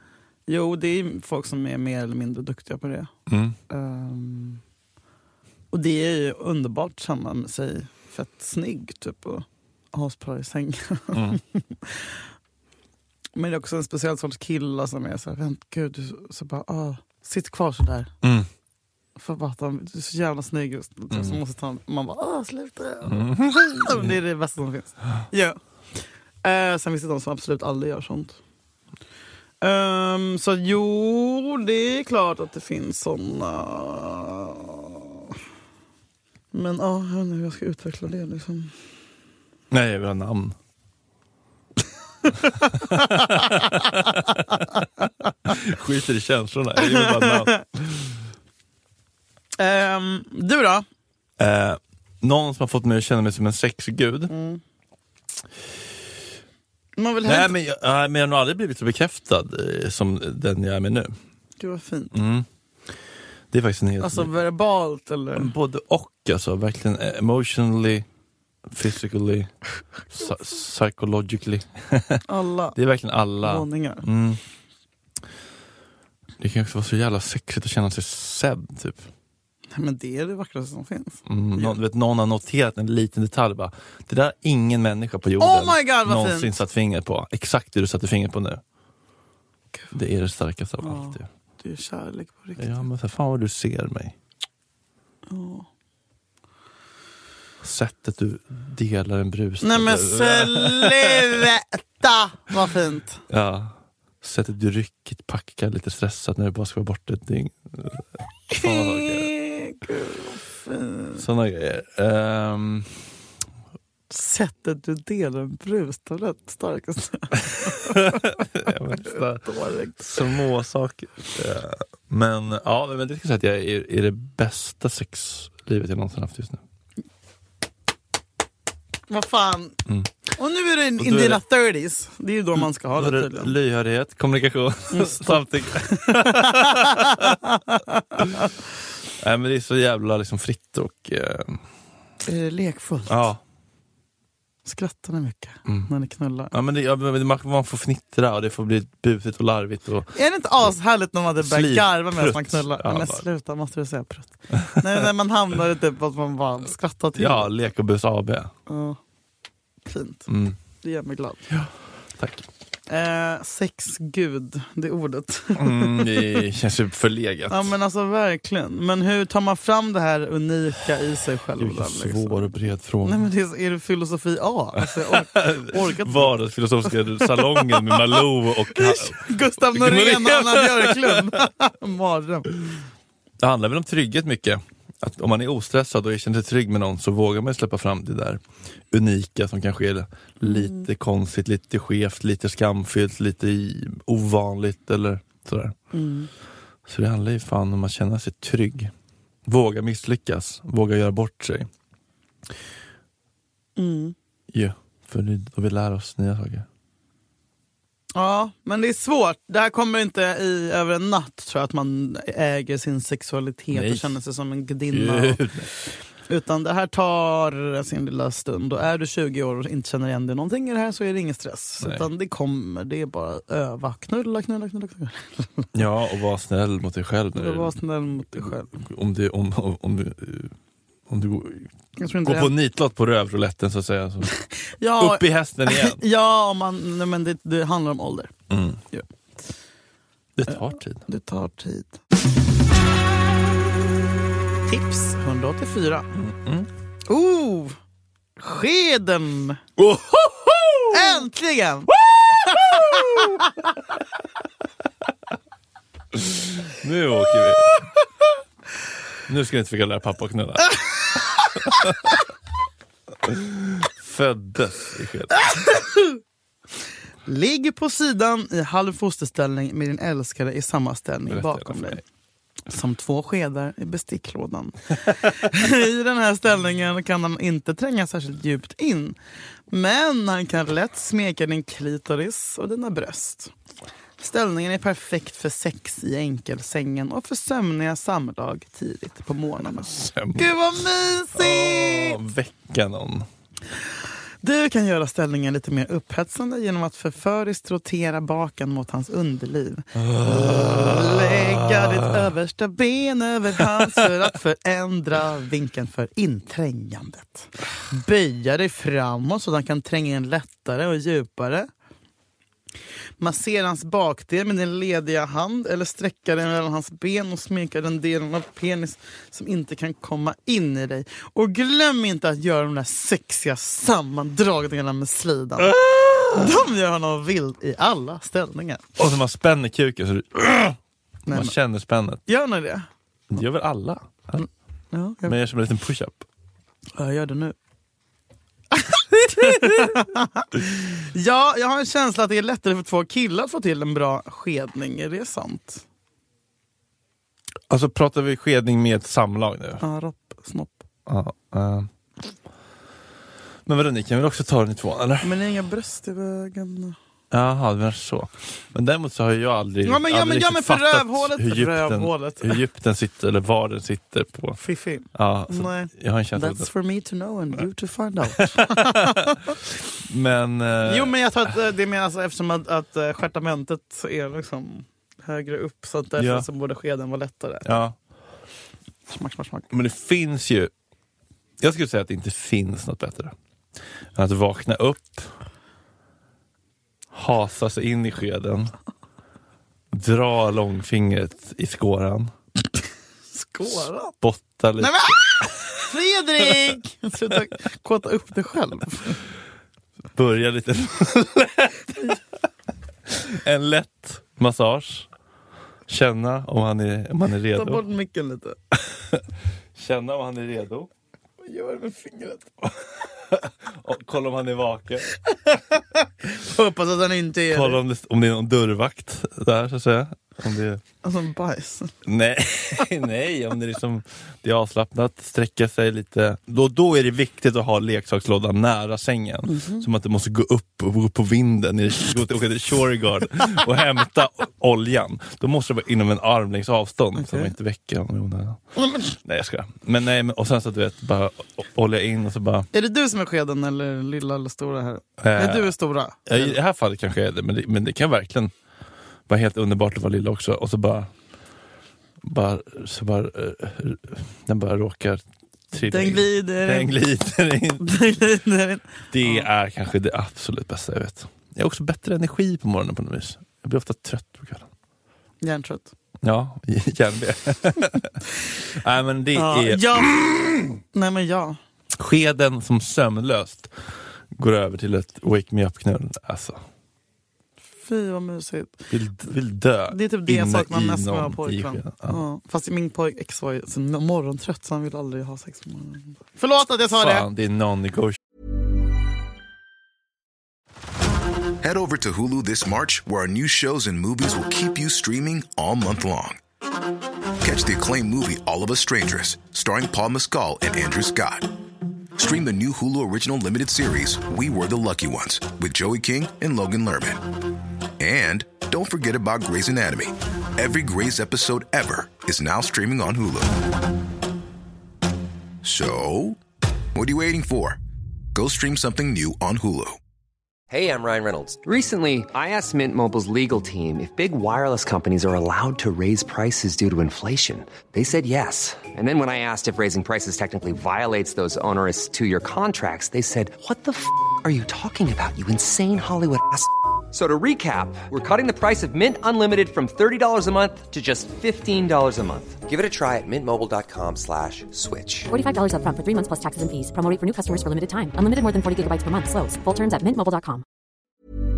Jo, det är folk som är mer eller mindre duktiga på det. Mm. Ehm, och det är ju underbart att känna sig fett snygg typ och asbra i sängen. Mm. Men det är också en speciell sorts killar som är så här, vänt gud, du är så, så bara, ah, sitt kvar så där. Mm. För bara att de- du är så jävla snygg just nu. Mm. Så måste han, man bara, ah, sluta. Mm. Men Det är det bästa som finns. Ja. Eh, sen finns det de som absolut aldrig gör sånt. Ehm, så jo, det är klart att det finns såna. Men ja, jag vet inte hur jag ska utveckla det. Liksom. Nej, jag vill ha namn. Skiter i känslorna, jag vill bara ha namn. Ehm, du då? Eh, någon som har fått mig att känna mig som en sexgud. Mm. Man vill Nej, helst... men jag, nej, men jag har nog aldrig blivit så bekräftad eh, som den jag är med nu. Gud vad fint. Mm. Det är faktiskt en helt Alltså ny- verbalt eller? Både och alltså, verkligen eh, emotionally, physically, psy- psychologically. Alla Det är verkligen alla. våningar. Mm. Det kan ju också vara så jävla sexigt att känna sig sedd typ. Nej, men det är det vackraste som finns. Mm, någon, du vet, någon har noterat en liten detalj bara, det där har ingen människa på jorden Oh my god vad någonsin fint! satt fingret på. Exakt det du satte fingret på nu. Det är det starkaste av Ja. allt. ju. Det är kärlek på riktigt. Ja, men så här, fan vad du ser mig. Ja. Sättet du delar en brus Nej men sluta! Vad fint. Ja. Sättet du ryckigt packar lite stressat när du bara ska vara borta ett dygn. Fan vad grejer. Eh, Gud, vad fint. Såna grejer. Ehm, Sättet du delar en brustablett, starkaste jag vet inte. dåligt. Små saker. Eh, Men ja, men det ska jag säga att jag är, är det bästa sexlivet jag någonsin haft just nu. Vad fan. Mm. Och nu är du in, Och in då är Mm, dina 30s. Det är ju då man ska ha Då det är det tydligen. Mm. Lyhördhet, kommunikation, samtycke. Nej men det är så jävla liksom fritt och eh, Är det Eh, lekfullt? ja. Skrattar ni mycket Mm. när ni knullar? ja, men det, ja, men det- man- man får fnittra och det får bli busigt och larvigt. Och, Är det inte ashärligt när man hade börjat Sliv, garva med att man prutt. knullar? Ja, Nej, men bara. sluta, måste du säga prutt? Nej, när man hamnar i typ att man bara skrattar till. ja, lek och bus AB. Ja. Fint, Mm, det gör mig glad. tack. Eh, sexgud, det ordet. Mm, det känns ju förlegat. Ja men alltså verkligen. Men hur tar man fram det här unika i sig själv? det är ju en liksom? svår och bred fråga. Nej men det är, så- är det filosofi A? Alltså, jag or- orkar inte. Vardagsfilosofiska salongen med Malou och... Gustav Norén och Anna Björklund. Mardröm. Det handlar väl om trygghet mycket. Att om man är ostressad och känner sig trygg med någon så vågar man ju släppa fram det där unika som kanske är lite Mm. konstigt, lite skevt, lite skamfyllt, lite i- ovanligt eller sådär. Så det handlar ju fan om att känna sig trygg. Våga misslyckas, våga göra bort sig. Mm. Ja, för det är då vi lär oss nya saker. Ja, men det är svårt. Det här kommer inte i över en natt tror jag, att man äger sin sexualitet Nej. och känner sig som en gudinna. Utan det här tar sin lilla stund. Och är du 20 år och inte känner igen dig i någonting i det här så är det ingen stress. Nej. Utan det kommer. Det är bara att öva. Knulla, knulla, knulla. knulla. Ja, och var snäll mot dig själv. När Och Var du, snäll mot dig själv. om, du, om, om, om du eh, om du går- Jag tror inte går på det. nitlott på rövrouletten så att säga. Så. Ja, Upp i hästen igen. ja om man, nej, men det, det handlar om ålder. Mm. Ja. Äh. Det tar tid. Det tar tid. Tips 184. Mm. Oh! Skeden! Äntligen! Nu åker vi. Nu ska ni inte försöka lära pappa att knulla. Föddes i skeden. Ligg på sidan i halv fosterställning med din älskare i samma ställning Berätta bakom gärna för dig. Som två skedar i besticklådan. I den här ställningen kan han inte tränga särskilt djupt in. Men han kan lätt smeka din klitoris och dina bröst. Ställningen är perfekt för sex i enkelsängen och för sömniga samlag tidigt på morgnarna. Gud vad mysigt! Åh, Väcka någon. Du kan göra ställningen lite mer upphetsande genom att förföriskt rotera baken mot hans underliv. Lägga ditt översta ben över hans för att förändra vinkeln för inträngandet. Böja dig framåt så att han kan tränga in lättare och djupare. Massera hans bakdel med din lediga hand eller sträcka den mellan hans ben och smeka den delen av penis som inte kan komma in i dig. Och glöm inte att göra de där sexiga sammandragningarna med slidan. De gör honom vild i alla ställningar. Och när man spänner kuken så du, Nej, man men, känner spännet. gör ni det? Det gör väl alla? Ja, jag, Men jag gör som en liten push-up. ja, jag gör det nu. ja, jag har en känsla att det är lättare för två killar att få till en bra skedning. Är det sant? Alltså pratar vi skedning med ett samlag nu? Ja, ropp, snopp. Ja, eh. Men vadå, ni kan väl också ta den i tvåan eller? Men det är inga bröst i vägen. Jaha, det var så. Men däremot så har ju jag aldrig, Ja, men- ja, men- aldrig ja, riktigt men för fattat rövhålet- hur djupt, rövhålet. Den, hur djupt den sitter eller var den sitter på. Fiffi. Ja, så Nej. jag har en känsla av That's det. for me to know and you to find out. Men, eh, jo men jag tror att eh, det menas eftersom att, att eh, stjärtamentet är liksom högre upp så att därför Ja. så borde skeden vara lättare. ja, Smack, smack, smack. men det finns ju... Jag skulle säga att det inte finns något bättre. Än att vakna upp, hasa sig in i skeden, dra långfingret i skåran, Skåra! botta lite. Nej, men- Fredrik! Sluta kåta upp dig själv. börja lite lätt. En lätt massage. Känna om han är, om han är Ta bort redo. micken lite. Känna om han är redo. Vad gör du med fingret? Och kolla om han är vaken. Hoppas att han inte är Kolla det. om det, om det är någon dörrvakt där så att säga. Om det, Alltså bajs. nej, nej, om det är, liksom, det är avslappnat, sträcka sig lite. Då, då är det viktigt att ha leksakslådan nära sängen. Så man inte måste gå upp och gå upp på vinden, i- gå till, åka till Shoreguard och hämta oljan. Då måste det vara inom en armlängds avstånd så man inte väcker honom i onödan. Nej, men- Nej jag skojar. Men nej, men, och sen så att du vet, bara o- olja in och så bara... Är det du som är skeden eller lilla eller stora här? eh, Nej, du är stora. ja, I det här fallet kanske är det, men det, men det kan verkligen vara helt underbart att vara lilla också. Och så bara... bara så bara... eh, den bara råkar trilla Den in. glider Den in. glider in. Den glider in. Det Ja. är kanske det absolut bästa jag vet. Jag har också bättre energi på morgonen på något vis. Jag blir ofta trött på kvällen. Hjärntrött. Ja, gärna det. Nej men det Ja, är ja. Nej men ja. skeden som sömnlöst går över till ett wake me up-knull. Alltså, Fy vad mysigt. vill, vill dö. Det är typ det jag inne saknar i mest med att ha någon i pojkvän. skeden. Ja. Ja. Fast min pojk ex var ju så morgontrött så han ville aldrig ha sex på morgonen. Förlåt att jag sa det! Fan, det är non-negotiable. Head over to Hulu this March, where our new shows and movies will keep you streaming all month long. Catch the acclaimed movie All of Us Strangers, starring Paul Mescal and Andrew Scott. Stream the new Hulu original limited series We Were the Lucky Ones with Joey King and Logan Lerman. And don't forget about Grey's Anatomy. Every Grey's episode ever is now streaming on Hulu. So, what are you waiting for? Go stream something new on Hulu. Hey, I'm Ryan Reynolds. Recently, I asked Mint Mobile's legal team if big wireless companies are allowed to raise prices due to inflation. They said yes. And then when I asked if raising prices technically violates those onerous two year contracts, they said, What the f are you talking about, you insane Hollywood ass? So to recap, we're cutting the price of Mint Unlimited from $30 a month to just $15 a month. Give it a try at mintmobile.com slash switch. $45 up front for three months plus taxes and fees. Promo for new customers for limited time. Unlimited more than 40 gigabytes per month. Slows. Full terms at mintmobile.com.